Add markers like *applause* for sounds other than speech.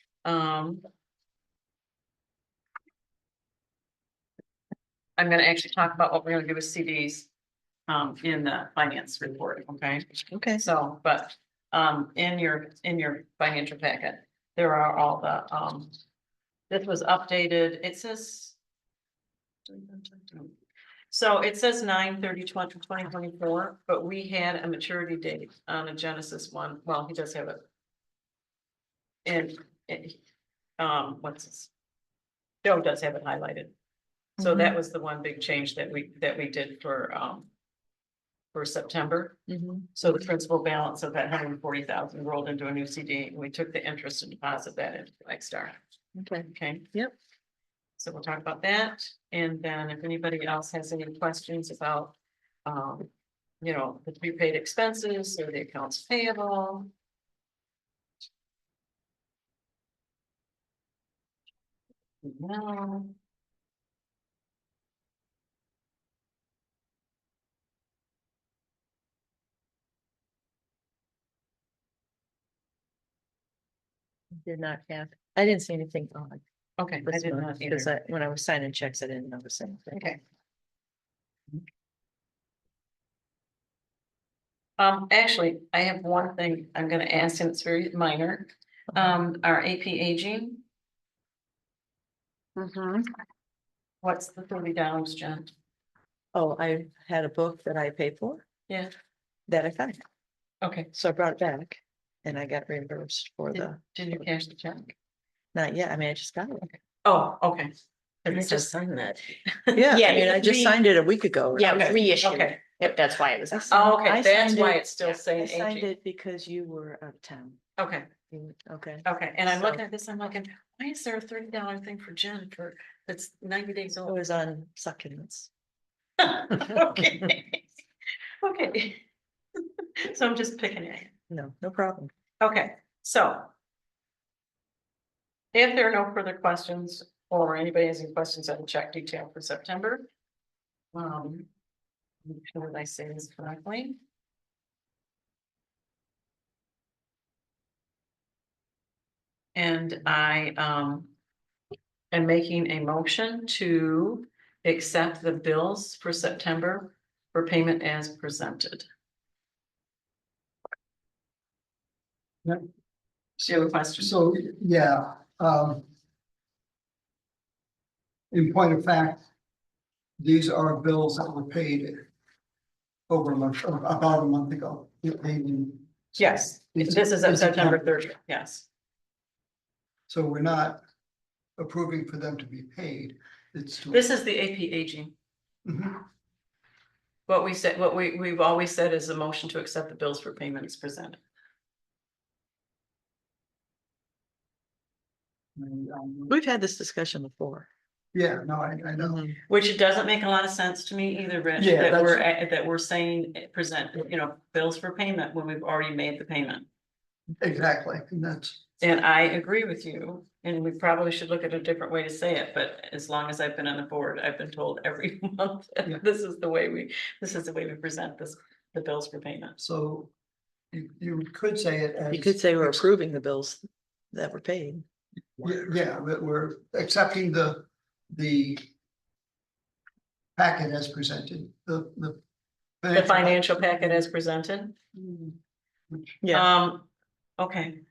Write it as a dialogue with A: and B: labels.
A: Um. I'm gonna actually talk about what we're gonna do with CDs um in the finance report, okay?
B: Okay.
A: So, but um in your, in your financial packet, there are all the um. This was updated, it says. So it says nine thirty twenty twenty twenty four, but we had a maturity date on a Genesis one, well, he does have it. And it, um, what's this? Joe does have it highlighted. So that was the one big change that we, that we did for, um. For September,
B: Mhm.
A: so the principal balance of that hundred and forty thousand rolled into a new CD, and we took the interest and deposit that into Blackstar,
B: Okay.
A: okay?
B: Yep.
A: So we'll talk about that, and then if anybody else has any questions about, um. You know, the prepaid expenses or the accounts payable, no.
B: Did not have, I didn't see anything odd.
A: Okay, I
B: this
A: did
B: month,
A: not either.
B: Because I, when I was signing checks, I didn't notice anything.
A: Okay. Um, actually, I have one thing I'm gonna ask, and it's very minor,
B: Uh-huh.
A: um, our AP aging,
B: Mm-hmm.
A: what's the thirty dollars, Jen?
B: Oh, I had a book that I paid for.
A: Yeah.
B: That I found,
A: Okay,
B: so I brought it back and I got reimbursed for the,
A: did you cash the check?
B: not yet, I mean, I
A: *laughs*
B: just got it.
A: Oh, okay.
C: And
A: It
C: I
A: says-
C: just signed that.
B: Yeah,
C: Yeah,
B: I mean,
C: it
B: I
C: was
B: just
C: re-
B: signed it a week ago.
C: Yeah, it was
A: Okay,
C: reissued.
A: okay.
C: Yep, that's why it was.
B: I
C: I
B: signed-
A: Oh, okay,
B: I
A: that's
B: signed
A: why
B: it-
A: it's still
B: I
A: saying
B: signed
A: aging,
B: it because you were out of town.
A: okay,
B: You- Okay,
A: okay, and I'm
B: So-
A: looking at this, I'm like, why is there a thirty dollar thing for Jen for, that's ninety days
B: it
A: old?
B: was on succulents.
A: *laughs* Okay. *laughs* Okay. So I'm just picking it.
B: No, no problem.
A: Okay, so. If there are no further questions or anybody has any questions on the check detail for September. Um. make sure that I say this correctly? And I, um. Am making a motion to accept the bills for September for payment as presented. Do you have a question?
D: So, yeah, um. In point of fact, these are bills that were paid over a month, about a month ago. They're paid in-
A: Yes,
D: It's-
A: this is at
D: it's
A: September
D: September.
A: thirtieth, yes.
D: So we're not approving for them to be paid. It's. to-
A: This is the AP aging.
D: Mhm.
A: What we said, what we, we've always said is a motion to accept the bills for payments presented.
D: And, um,
B: We've had this discussion before.
D: Yeah, no, I, I know.
A: Which it doesn't make a lot of sense to me either, Rich,
D: Yeah,
A: that we're, at- that we're saying eh, present, you know, bills for payment when we've already made the payment.
D: Exactly. And that's,
A: And I agree with you, and we probably should look at a different way to say it, but as long as I've been on the board, I've been told every *laughs* month,
D: Yeah.
A: this is the way we, this is the way we present this, the bills for payments.
D: so you, you could say it as.
B: You could say we're approving the bills that were paid.
D: Yeah, Yeah, but we're accepting the, the packet as presented, the, the.
A: The financial packet as presented,
D: Which,
B: Yeah,
A: um, okay.